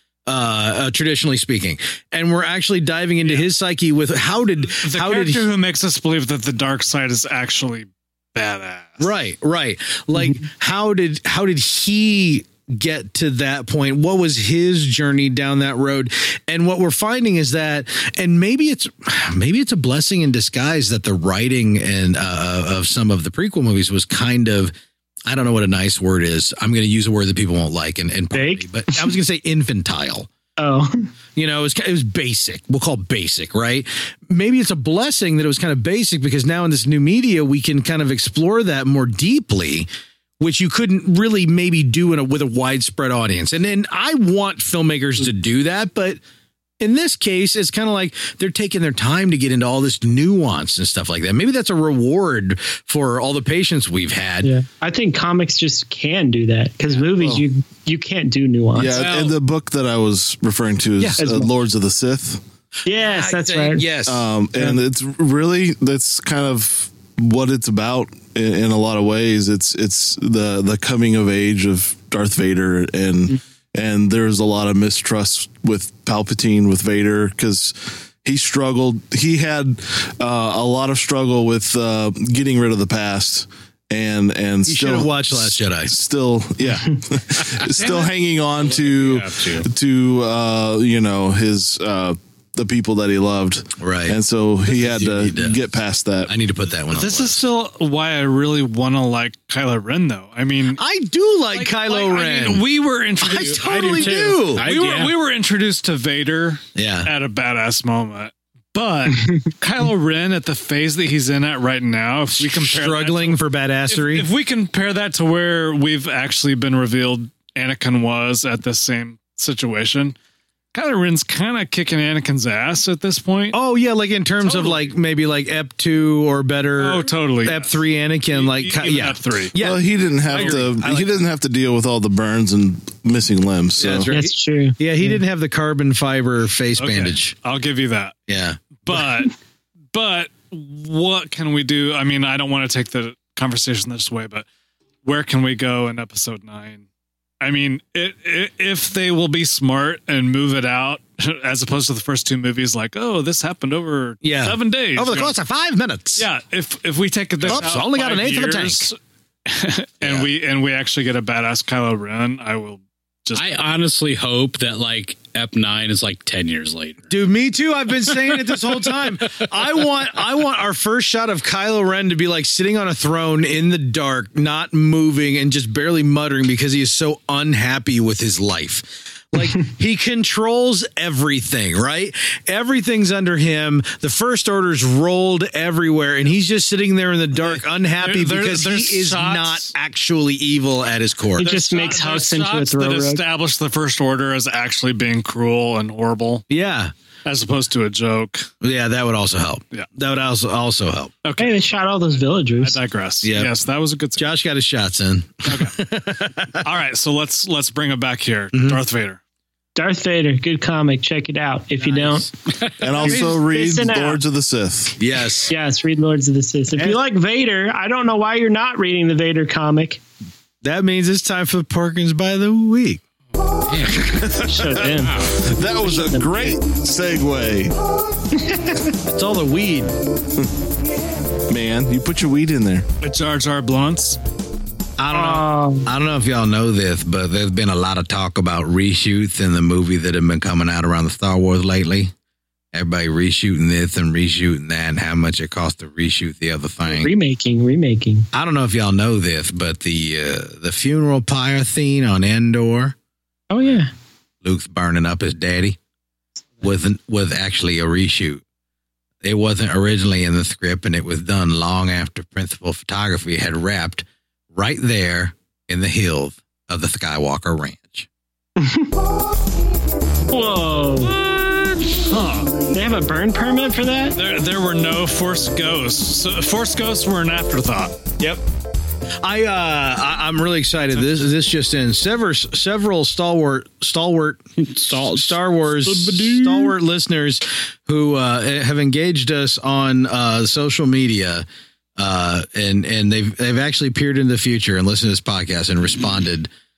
Uh, uh traditionally speaking, and we're actually diving into his psyche with how did The how did character he, who makes us believe that the dark side is actually badass. Right, right. Like how did how did he get to that point? What was his journey down that road? And what we're finding is that and maybe it's maybe it's a blessing in disguise that the writing and uh, of some of the prequel movies was kind of I don't know what a nice word is. I'm going to use a word that people won't like and, and Vague? but I was going to say infantile. Oh, You know, it was, it was basic. We'll call it basic, right? Maybe it's a blessing that it was kind of basic because now in this new media, we can kind of explore that more deeply, which you couldn't really maybe do in a, with a widespread audience. And then I want filmmakers to do that, but in this case, it's kind of like they're taking their time to get into all this nuance and stuff like that. Maybe that's a reward for all the patience we've had. yeah. I think comics just can do that because movies you you can't do nuance. Yeah, and the book that I was referring to is Yeah. uh, Lords of the Sith. Yes, that's I think- right. Yes. Um, and it's really that's kind of what it's about in, in a lot of ways. It's it's the the coming of age of Darth Vader and Mm-hmm. and there's a lot of mistrust with Palpatine with Vader because he struggled. He had uh, a lot of struggle with uh, getting rid of the past. And and you should still have watched Last Jedi. still yeah still hanging on to to uh you know his uh the people that he loved Right. and so he had you to, need to- get past that I need to put that one on. This the is still why I really want to like Kylo Ren, though. I mean, I do like, Kylo like, I Ren. mean, we were introduced. I totally do. We I- were yeah. we were introduced to Vader yeah. at a badass moment, but Kylo Ren at the phase that he's in at right now, if we compare that struggling for to, badassery. if we compare that to where we've actually been revealed Anakin was at the same situation, Kylo Ren's kind of kicking Anakin's ass at this point. oh yeah, like in terms of Totally. like maybe like Ep two or better. Oh, totally, Ep yes. three Anakin, like E- ki- even yeah, Ep three. yeah. well he didn't have agree. to I like he doesn't have to deal with all the burns and missing limbs so that's right. That's true. yeah, he didn't have the carbon fiber face Okay, bandage. I'll give you that. Yeah, but but what can we do i mean i don't want to take the conversation this way but where can we go in episode 9 i mean it, i if they will be smart and move it out as opposed to the first two movies like oh this happened over Yeah. 7 days over the you know? course of five minutes. yeah if if we take this Oops, out only got an five eighth of a tank. years, and we and we actually get a badass Kylo Ren i will just I honestly hope that like Ep nine is like ten years later. Dude, me too. I've been saying it this whole time. I want I want our first shot of Kylo Ren to be like sitting on a throne in the dark, not moving and just barely muttering because he is so unhappy with his life. Like he controls everything, right? Everything's under him. The first order's rolled everywhere, and he's just sitting there in the dark, unhappy there- because there's he is shots- not actually evil at his core. It just makes There's Hux into a shots that throw rug. establish the first order as actually being cruel and horrible Yeah. as opposed to a joke Yeah, that would also help. Yeah. That would also also help. Hey, they shot all those villagers. I digress. Yeah. Yes, that was a good. Josh got his shots in. All right, so let's let's bring it back here. Mm-hmm. Darth Vader. Darth Vader, good comic. Check it out. If you don't, and also read Listen out. Lords of the Sith Yes. yes, read Lords of the Sith. If you like Vader, I don't know why you're not reading the Vader comic. That means it's time for Perkins by the week. Shut in. That was a great segue, It's all the weed. man. You put your weed in there. A Jar Jar Blunts. I don't know. Um, I don't know if y'all know this, but there's been a lot of talk about reshoots in the movie that have been coming out around the Star Wars lately. Everybody reshooting this and reshooting that, and how much it costs to reshoot the other thing. oh, remaking, remaking. I don't know if y'all know this, but the uh, the funeral pyre scene on Endor, Oh yeah. Luke's burning up his daddy, was was actually a reshoot. It wasn't originally in the script, and it was done long after principal photography had wrapped, right there in the hills of the Skywalker Ranch. Whoa. Huh. They have a burn permit for that? There, there were no Force Ghosts. So, Force Ghosts were an afterthought. Yep. I, uh, I I'm really excited. This this just in several several stalwart stalwart Stal- Star Wars stalwart listeners who uh, have engaged us on uh, social media. Uh, and and they've they've actually peered into the future and listened to this podcast and responded